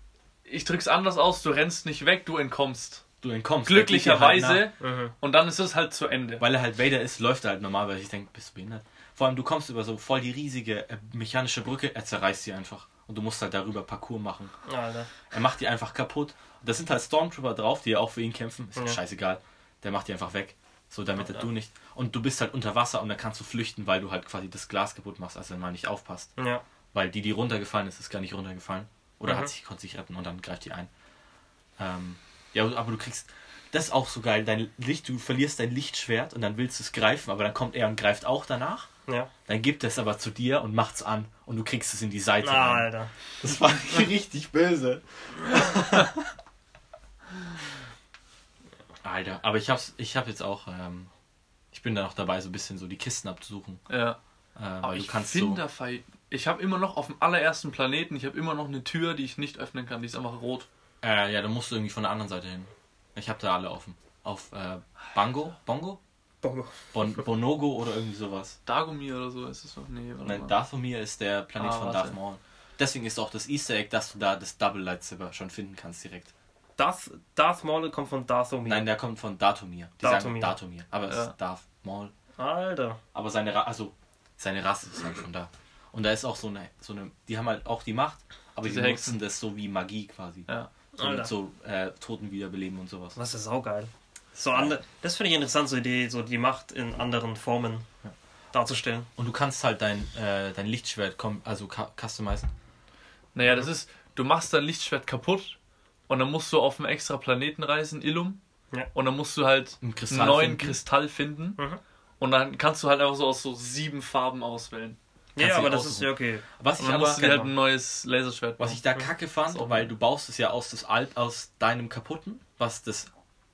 Ich drück's anders aus, du rennst nicht weg, du entkommst. du entkommst. Halt Glücklicherweise. mhm. Und dann ist es halt zu Ende. Weil er halt Vader ist, läuft er halt normal, weil ich denke, bist du behindert. Vor allem, du kommst über so voll die riesige äh, mechanische Brücke, er zerreißt sie einfach. Und du musst halt darüber Parcours machen. Alter. Er macht die einfach kaputt. Da sind halt Stormtrooper drauf, die ja auch für ihn kämpfen. Ist ja. Scheißegal. Der macht die einfach weg. So, damit Ja. er du nicht. Und du bist halt unter Wasser und dann kannst du flüchten, weil du halt quasi das Glas kaputt machst, als er mal nicht aufpasst. Ja. Weil die, die runtergefallen ist, ist gar nicht runtergefallen. Oder Mhm. hat sich, konnte sich retten und dann greift die ein. Ähm, ja, aber du kriegst. Das ist auch so geil. Dein Licht, du verlierst dein Lichtschwert und dann willst du es greifen, aber dann kommt er und greift auch danach. Ja. Dann gibt es aber zu dir und macht's an und du kriegst es in die Seite. Na, rein. Alter. Das war richtig böse. Alter, aber ich hab's, ich hab jetzt auch, ähm, ich bin da noch dabei, so ein bisschen so die Kisten abzusuchen. Ja. Äh, Aber ich du kannst finde so. Ich habe immer noch auf dem allerersten Planeten, ich habe immer noch eine Tür, die ich nicht öffnen kann. Die ist einfach rot. Äh, ja, da musst du irgendwie von der anderen Seite hin. Ich hab da alle offen. Auf äh, Bango? Bongo? Bongo. Bon, Bonogo oder irgendwie sowas. Dagomir oder so ist es doch. Nee, Nein. Dathomir ist der Planet Ah, von warte. Darth Maul. Deswegen ist auch das Easter Egg, dass du da das Double Lightsaber schon finden kannst direkt. Darth, Darth Maul kommt von Dathomir. Nein, der kommt von Dathomir. Die Dathomir. sagen Dathomir. Aber es Ja. ist Darth Maul. Alter. Aber seine, Ra also seine Rasse ist halt von da. Und da ist auch so eine, so eine, die haben halt auch die Macht, aber Diese die Hexen. nutzen das so wie Magie quasi. Ja. So Alter. mit so äh, Toten wiederbeleben und sowas. Das ist saugeil. So andere, das finde ich eine interessante Idee, so die Macht in anderen Formen Ja. darzustellen. Und du kannst halt dein, äh, dein Lichtschwert also cu- customizen. Naja, das ist, du machst dein Lichtschwert kaputt und dann musst du auf einen extra Planeten reisen, Illum. Ja. Und dann musst du halt Einen einen Kristall neuen finden. Kristall finden. Mhm. Und dann kannst du halt einfach so aus so sieben Farben auswählen. Ja, Kannst aber das ist ja okay. Was ich aber, musst dir halt genau. ein neues Laserschwert was ich da kacke fand, weil du baust es ja aus das Alt, aus deinem kaputten, was das